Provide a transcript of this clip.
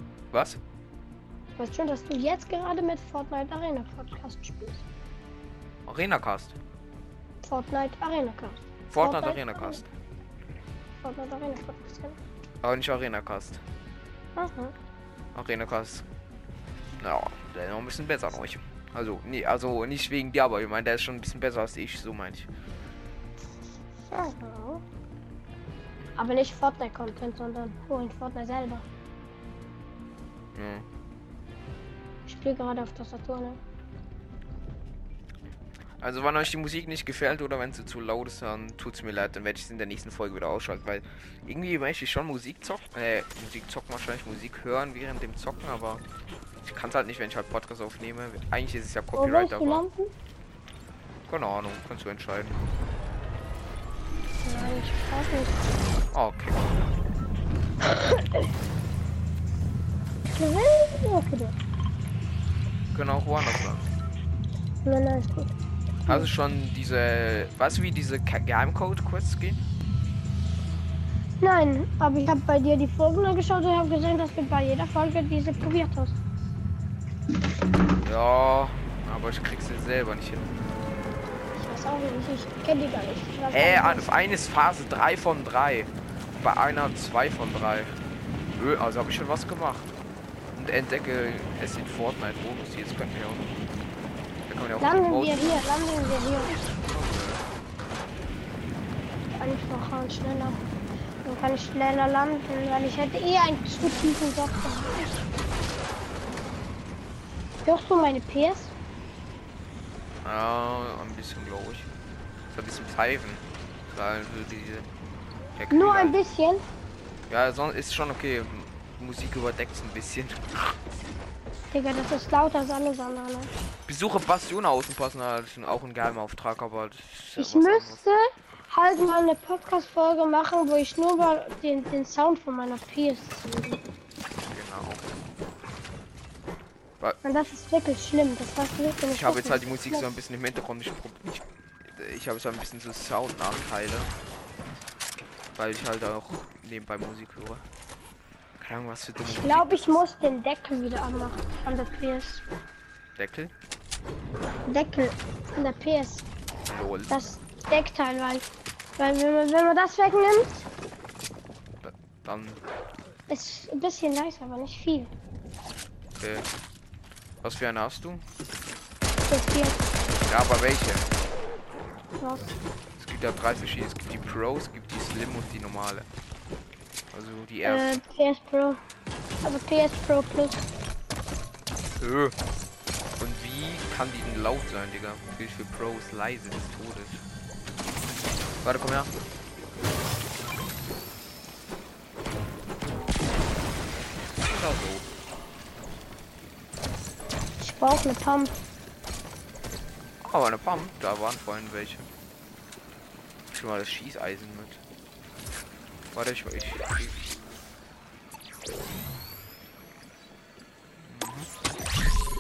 Was? Du weißt schon, dass du jetzt gerade mit Fortnite Arena Podcast spielst. Arenacast. Fortnite Arena Cast. Fortnite, Fortnite Arenacast. Fortnite Arena Podcast, genau. Aber nicht Arenacast. Aha. Arenacast. Ja, der ist noch ein bisschen besser an euch. Also, nee, also nicht wegen dir, aber ich meine, der ist schon ein bisschen besser als ich, so meine ich. Aha. Aber nicht Fortnite-Content, sondern holen Fortnite selber. Ja. Ich spiele gerade auf Tastatur, ne? Also wenn euch die Musik nicht gefällt oder wenn sie zu laut ist, dann tut's mir leid, dann werde ich es in der nächsten Folge wieder ausschalten, weil irgendwie möchte ich schon Musik zocken, äh, Musik zocken wahrscheinlich, Musik hören während dem Zocken, aber ich kann es halt nicht, wenn ich halt Podcast aufnehme. Eigentlich ist es ja Wo willst Copyright, du aber landen? keine Ahnung, kannst du entscheiden. Nein, ich weiß nicht. Ah, Okay. Nein, okay, du. Genau, woanders lang. Nein, nein, ist gut. Hast du schon diese, weißt du wie diese Ke- Geheimcode-Quests gehen? Nein, aber ich habe bei dir die Folgen angeschaut und habe gesehen, dass du bei jeder Folge diese probiert hast. Ja, aber ich krieg's jetzt selber nicht hin. Ich weiß auch nicht, ich kenne die gar nicht. Ich weiß Äh, gar an- nicht. auf eine ist Phase 3 von 3. Bei einer 2 von 3. Ö, Also habe ich schon was gemacht. Und entdecke es in Oh, Fortnite-Modus. Jetzt können wir auch. Da kann man ja auch Landen remote- wir hier, landen wir hier. Einfacher und schneller. Dann kann ich schneller landen, weil ich hätte eh einen zu tiefen Sack. Hörst du meine PS? Ja, ein bisschen, glaube ich. So ein bisschen pfeifen. Also diese. der Nur Kühler. ein bisschen. Ja, sonst ist schon okay. M- Musik überdeckt ein bisschen. Digga, das ist lauter als alles andere. Ne? Besuche Bastion außenpassen, das ist auch ein geheimer Auftrag, aber das ist ja Ich was anderes. müsste halt mal eine Podcast-Folge machen, wo ich nur mal den, den Sound von meiner PS ziehe. Genau. Und das ist wirklich schlimm. Das hast du wirklich nicht. Ich habe jetzt wissen. halt die Musik so ein bisschen im Hintergrund. Ich, prob- ich, ich habe so ein bisschen so Soundnachteile. Weil ich halt auch nebenbei Musik höre. Keine Ahnung, was für dumme Ich glaube, ich muss den Deckel wieder anmachen. An der PS. Deckel. Deckel. An der PS. Lol. Das Deckteil, weil. Weil wenn man, wenn man das wegnimmt, Dann, ist ein bisschen leiser, aber nicht viel. okay. äh, Was für eine hast du? Das hier. Ja, aber welche? Was? Es gibt ja drei verschiedene. Es gibt die Pro, es gibt die Slim und die normale. Also die Äh, erste. PS Pro. Also PS Pro Plus. Ö. Und wie kann die denn laut sein, Digga? Natürlich für Pro ist leise des Todes. Warte, komm her. Genau so. Ich brauche eine Pump. Aber eine Pump, da waren vorhin welche. Schon mal das Schießeisen mit. Warte, ich. ich, ich.